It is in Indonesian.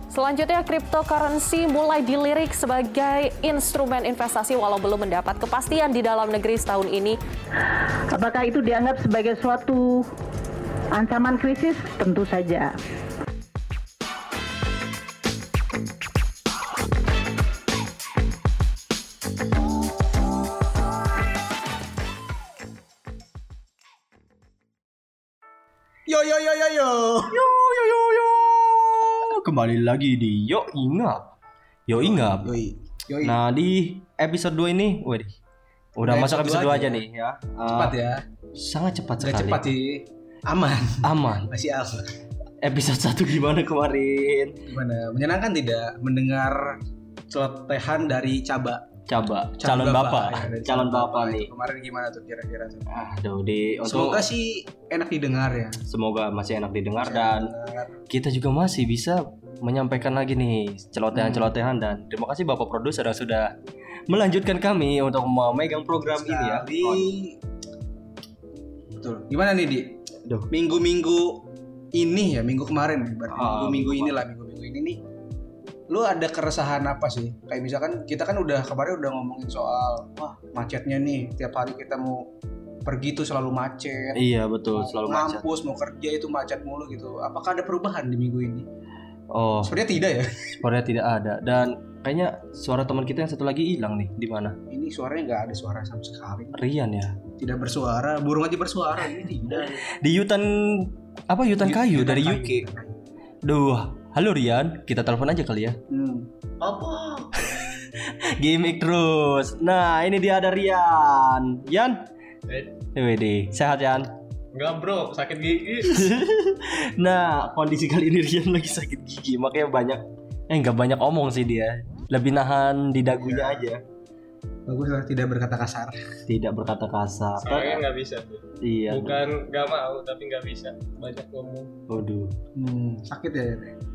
Selanjutnya, cryptocurrency mulai dilirik sebagai instrumen investasi walau belum mendapat kepastian di dalam negeri setahun ini. Apakah itu dianggap sebagai suatu ancaman krisis? Tentu saja. Yo yo yo yo yo. Yo yo yo yo. Kembali lagi di Yo Ingap. Yo Ingap. Yoi. Yoi. Nah, di episode 2 ini, waduh. Udah Nah, masuk episode episode 2 dua aja aja. nih ya. Eh, cepat ya. Sangat cepat ya? Sudah sekali. cepat sih. Aman. Aman. Masih aman. Episode 1 gimana kemarin? Gimana? Menyenangkan tidak mendengar celotehan dari Caba? Coba Caba calon bapak, Iya, ya, dari calon bapak nih. Kemarin gimana tuh kira-kira? tuh? Aduh, di untung- Semoga sih enak didengar ya. semoga masih enak didengar Enak dan didengar. kita juga masih bisa menyampaikan lagi nih celotehan-celotehan dan terima kasih Bapak produser yang sudah melanjutkan kami untuk memegang program ini ya. Sekali. Betul. Gimana nih, Di? Aduh. Minggu-minggu ini ya, minggu kemarin, berarti Ah, minggu-minggu minggu inilah, minggu-minggu ini nih. Lu ada keresahan apa sih? Kayak misalkan kita kan udah kemarin udah ngomongin soal wah, macetnya nih, tiap hari kita mau pergi tuh selalu macet. Iya betul selalu macet. Mampus mau kerja itu macet mulu gitu. Apakah ada perubahan di minggu ini? Oh, Sebenarnya tidak ya. suaranya tidak ada dan kayaknya suara teman kita yang satu lagi hilang nih di mana? Ini suaranya nggak ada suara sama sekali. Rian ya. Tidak bersuara, burung aja bersuara. Ini tidak. Di Yutan apa Yutan kayu dari Kayu, UK. Yutan kayu. Duh, halo Rian, kita telepon aja kali ya. Hmm. Apa? Gimik terus. Nah, ini dia ada Rian. Yan. WD, sehat Yan. Eh. Enggak bro, sakit gigi. nah kondisi kali ini Rian lagi sakit gigi makanya banyak eh nggak banyak omong sih dia lebih nahan di dagunya Iya. aja Bagus lah tidak berkata kasar. tidak berkata kasar Soalnya nggak bisa tuh. iya Bukan nggak mau, tapi nggak bisa. Banyak ngomong. waduh Hmm, sakit ya,